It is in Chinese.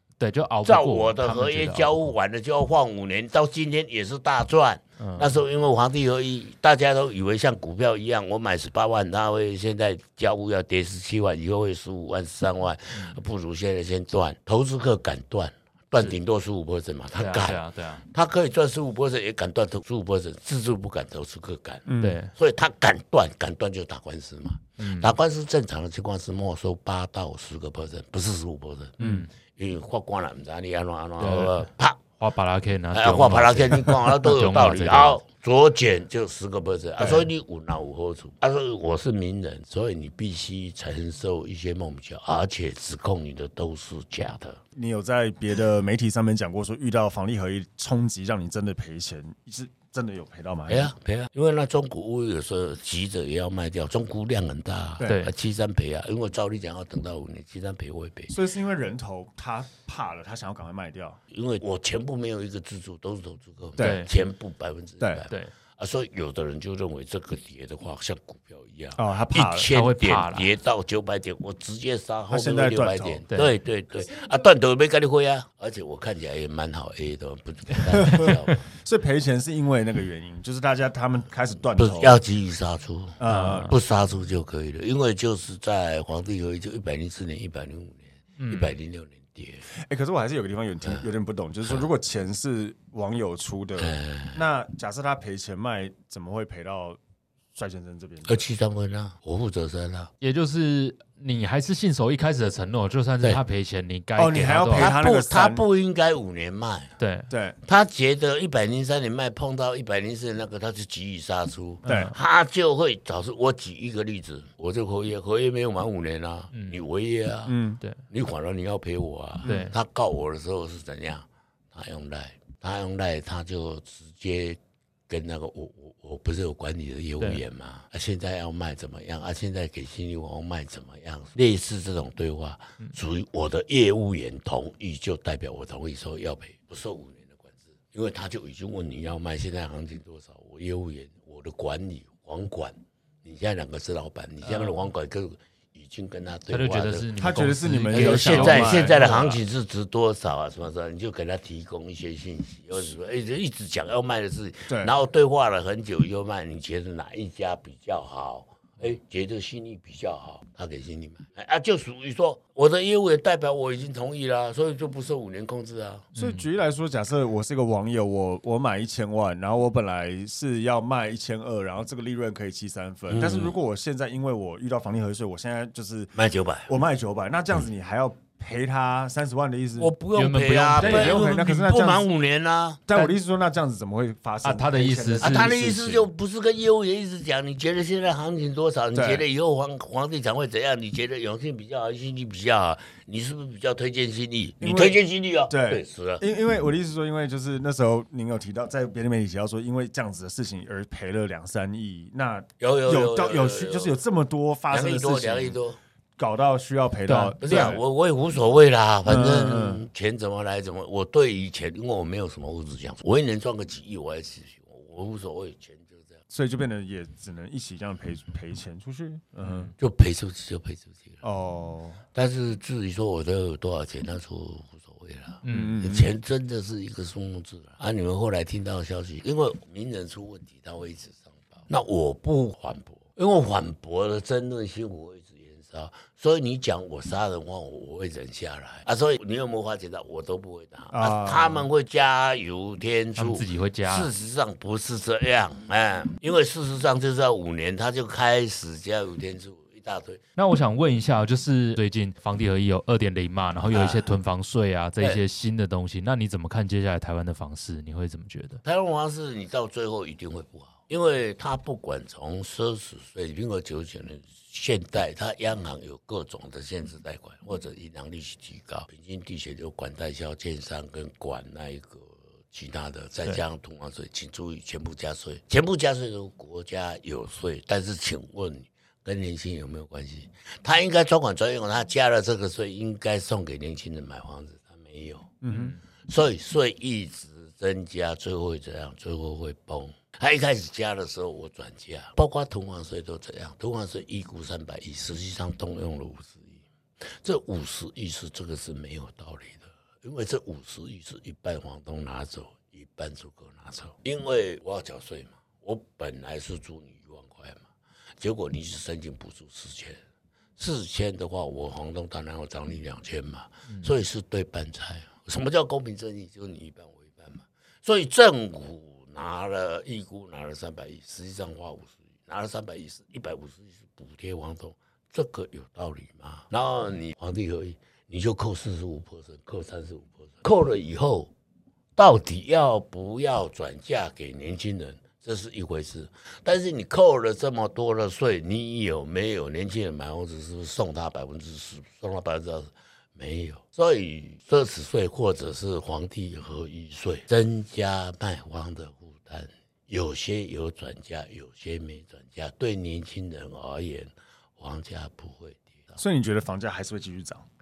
对就熬不过照我的他们合觉约得熬啊哦交不付完了就要换五年，到今天也是大赚。过，嗯那时候因为皇帝合一，大家都以为像股票一样，我买十八万，它会现在交屋要跌十七万，以后会十五万、十三万，嗯不如现在先断。投资客敢断，断顶多十五波嘛，他对啊对敢，啊对啊，他可以赚十五波也敢断十五波自助不敢，投资客敢。嗯，对，所以他敢断，敢断就打官司嘛。嗯打官司正常的情况是没收八到十个 percent，不是十五 percent。嗯，因为法官啊了，不知道你安怎安怎，对啊啪花巴拉 K 拿哎，换帕拉克你讲啊都有道 中理嘛这个啊，左减就十个 percent 啊，所以你五拿五后主啊，所以我是名人，所以你必须承受一些梦想，而且指控你的都是假的。你有在别的媒体上面讲过，说遇到房地合一冲击，让你真的赔钱，是真的有赔到吗？赔啊赔啊，因为那中古屋有时候急着也要卖掉，中古量很大啊，对啊七三赔啊，因为照理讲要等到五年，七三赔我也赔，所以是因为人头他怕了，他想要赶快卖掉。因为我全部没有一个自住，都是投资客，对全部百分之一百对，啊，所以有的人就认为这个跌的话像股票一样。哦，他怕一了。他会怕千点啦跌到九百点，我直接杀后他现面在会六断百头点。对对对对，啊，断头也没跟你挥啊，而且我看起来也蛮好 A 的，不不开玩笑所以赔钱是因为那个原因，就是大家他们开始断不头是。要急于杀出，呃，不杀出就可以了，因为就是在皇帝有一就一百零四年、一百零五嗯年、一百零六年跌，哎、可是我还是有个地方有点听有点不懂，就是说，如果钱是网友出的，那假设他赔钱卖，怎么会赔到帅先生这边？二七三分啊，我负责三啊，也就是你还是信守一开始的承诺，就算是对他赔钱，你该哦给你还他要多少赔他他那个不他三不应该五年卖。对对他觉得一百零三年卖碰到一百零四那个，他就急于杀出，对他就会导致我举一个例子，我这合约合约没有满五年啊，你违约啊，嗯对你反而你要赔我啊。嗯对他告我的时候是怎样？他用赖，他用赖，他就直接跟那个我我我不是有管理的业务员嘛？啊，现在要卖怎么样？啊，现在给新力王卖怎么样？类似这种对话，嗯属于我的业务员同意，就代表我同意说要赔，不受五年的管制，因为他就已经问你要卖，现在行情多少？我业务员，我的管理网管，你现在两个是老板，你下面的网管跟已经跟他对嗯他话就觉了，得是你们他觉得是你们公司有有想现要在卖现在的行情是值多少啊？什么什么，你就给他提供一些信息，或者说，哎，就一直讲要卖的事情，对然后对话了很久以后卖，你觉得哪一家比较好？哎，觉得心里比较好，他给心里买，哎啊，就属于说我的业务也代表我已经同意了啊，所以就不受五年控制啊。所嗯以举例来说，假设我是一个网友，我我买一千万，然后我本来是要卖一千二，然后这个利润可以七三分。但是嗯如果我现在因为我遇到房地合一税，我现在就是卖九百，我卖九百，那这样子嗯你还要赔他三十万的意思？我不用原本赔啊，不用赔对不用赔那可是那这不样满子五年啊。但我的意思说，那这样子怎么会发生啊赔钱事情？他的意思啊，是他的意思就不是跟业务员一直讲，你觉得现在行情多少？你对觉得以后房房地产会怎样？你觉得永信比较好，新力比较好？你是不是比较推荐新力？因为你推荐新力啊？对是啊。因因为我的意思说，因为就是那时候您有提到，在别的媒体提到说，因为这样子的事情而赔了两三亿，那有有有到有需就是有这么多发两生亿的多，事两亿情，多，搞到需要赔到不是啊，对我我也无所谓啦，反嗯嗯正钱怎么来怎么。我对于钱，因为我没有什么物质想，我一年赚个几亿，我还是我无所谓，钱就这样，所以就变得也只能一起这样赔赔钱出去。嗯哼，就赔出去就赔出去了。哦，但是至于说我都有多少钱，那说无所谓了。嗯嗯钱真的是一个数目字啊！啊你们后来听到的消息，因为名人出问题，他会一直上报。那我不反驳，因为反驳的争论性我会一直延烧。杀，所以你讲我杀人话，我我会忍下来啊。所以你有没有发觉到，我都不会打啊啊他们会加油添他们醋自。己会加。事实上不是这样，哎，因为事实上就是要五年，他就开始加油添醋一大堆。那我想问一下，就是最近房地合一有二点零嘛，然后有一些囤房税啊，这一些新的东西，那你怎么看接下来台湾的房市？你会怎么觉得？台湾文化是你到最后一定会不好，因为他不管从奢侈税，民国九九年现代，它央行有各种的限制贷款，或者银行利息提高，平均地税就管代销、建商跟管那一个。其他的再加上囤房税，请注意全部加税，全部加税都国家有税，但是请问你跟年轻人有没有关系？他应该专款专用，他加了这个税，应该送给年轻人买房子，他没有。嗯所以税一直增加，最后会怎样？最后会崩。他一开始加的时候，我转嫁，包括囤房税都这样。囤房税一估三百亿，实际上动用了五十亿，这五十亿是这个是没有道理的，因为这五十亿是一半房东拿走，一半租客拿走。因为我要缴税嘛，我本来是租你一万块嘛，结果你是申请补助四千，四千的话，我房东当然要涨你两千嘛，所以是对半拆。什么叫公平正义？就是你一半我一半嘛。所以政府拿了预估拿了三百亿，实际上花五十亿，拿了三百亿是一百五十亿是补贴房东，这个有道理吗？然后你房地合一，你就扣四十五 p e 扣三十五 p e 扣了以后，到底要不要转嫁给年轻人，这是一回事。但是你扣了这么多的税，你有没有年轻人买房子是不是送他百分之十，送他百分之二十？没有，所以奢侈税或者是房地合一税增加卖方的负担，有些有转嫁，有些没转嫁。对年轻人而言，房价不会跌。哼，所以你觉得房价还是会继续涨？